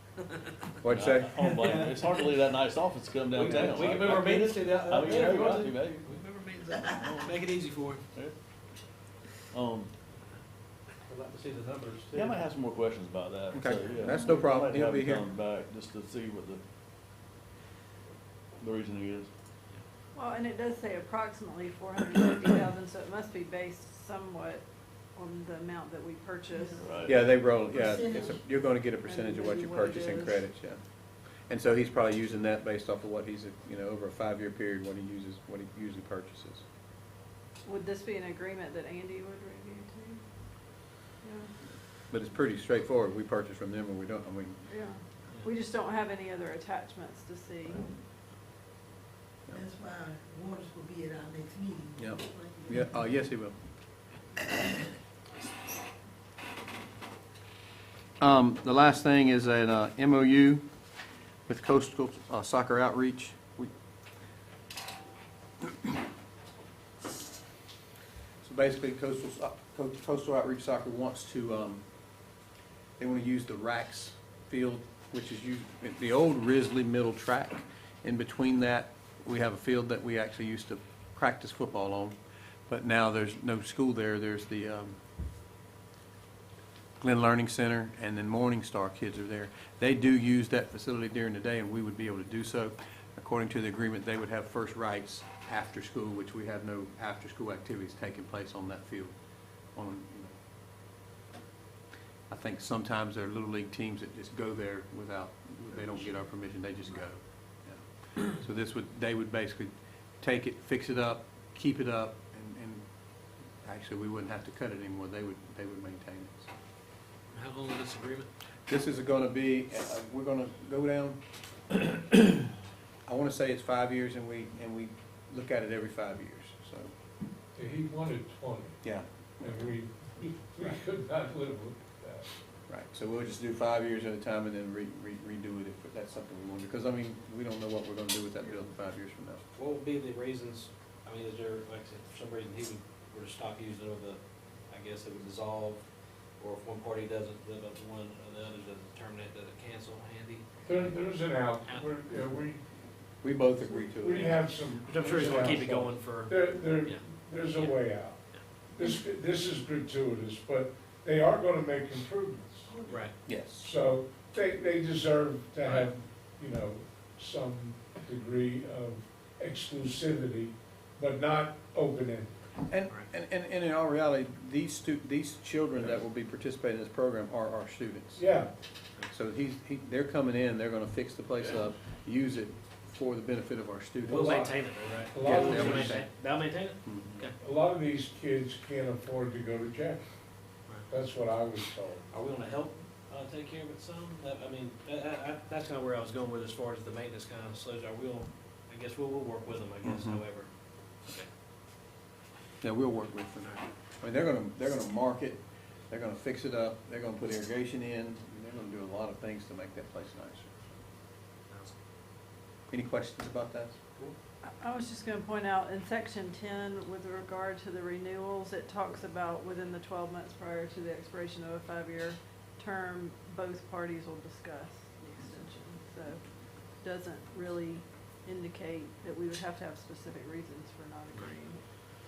now. What'd you say? I don't blame you. It's hard to leave that nice office come We downtown. can, we can move our meetings to the, I uh, mean, yeah, yeah, if you want you to. got to, baby. We move our meetings up. Make it easy for him. Yeah. Um, I'd like to see the numbers too. yeah, I might have some more questions about that. Okay, so, yeah. that's no problem. Might He'll have be him here. come Back, just to see what the, the reasoning is. Well, and it does say approximately four hundred and fifty thousand, so it must be based somewhat on the amount that we purchase. Right. Yeah, they roll, yeah, it's, a- Percentage. you're gonna get a percentage of what you Maybe what it purchase in is. credits, yeah. And so he's probably using that based off of what he's, you know, over a five-year period, what he uses, what he usually purchases. Would this be an agreement that Andy would review too? But it's pretty straightforward, we purchase from them or we don't, I mean, Yeah, yeah. We just don't have any other attachments to see. That's why Waters will be at our next meeting. Yeah. yeah, uh, yes, he will. Um, the last thing is an uh, MOU with Coastal uh, Soccer Outreach. We- So basically, Coastal, Soc- Co- Coastal Outreach Soccer wants to, um, they want to use the Racks field, which is used, the old Risley Middle Track. In between that, we have a field that we actually used to practice football on, but now there's no school there. There's the, um, Glenn Learning Center, and then Morning Star kids are there. They do use that facility during the day, and we would be able to do so. According to the agreement, they would have first rights after school, which we have no after-school activities taking place on that field. On, you know. I think sometimes there are little league teams that just go there without, they don't get our permission, they just go. Yeah. So this would, they would basically take it, fix it up, keep it up, and, and actually, we wouldn't have to cut it anymore. They would, they would maintain it, so. How long is this agreement? This is gonna be, uh, we're gonna go down, I wanna say it's five years and we, and we look at it every five years, so, He wanted twenty, yeah. and we, we could not live with that. Right, so we'll just do five years at a time and then re, re- redo it if that's something we want to, because I mean, we don't know what we're gonna do with that building five years from now. What would be the reasons, I mean, is there, like, I said, for some reason he would, were to stop using it over the, I guess it would dissolve, or if one party doesn't live up to one, or the other doesn't terminate, does it cancel, Andy? There, there's an out, we're, yeah, we, We both agree to it. we have some. Which I'm sure he's gonna keep it going for, There, there, Yeah. there's a Yeah. way out. This, this is gratuitous, but they are gonna make improvements. right, Yes. So they, they deserve to have, you know, some degree of exclusivity, but not open-ended. And, and, and and in all reality, these stu, these children that will be participating in this program are our students. Yeah, So he's, he, they're coming in, they're gonna fix the place up, use it for the benefit of our students. we'll maintain it, though, right? a lot Yeah, of they'll We'll these, maintain, they'll maintain it? Mhm. a lot of these kids can't afford to go to jail. That's what I was told. Are we gonna help, uh, take care of it some? That, I mean, I, I, I- that's kinda where I was going with as far as the maintenance kind of slows, are we will I guess we'll, we'll work with them, I guess, Mhm. however. Yeah, we'll work with them. I mean, they're gonna, they're gonna mark it, they're gonna fix it up, they're gonna put irrigation in, they're gonna do a lot of things to make that place nicer. Any questions about that? I- I was just gonna point out, in section ten, with regard to the renewals, it talks about within the twelve months prior to the expiration of a five-year term, both parties will discuss the extension, so doesn't really indicate that we would have to have specific reasons for not agreeing.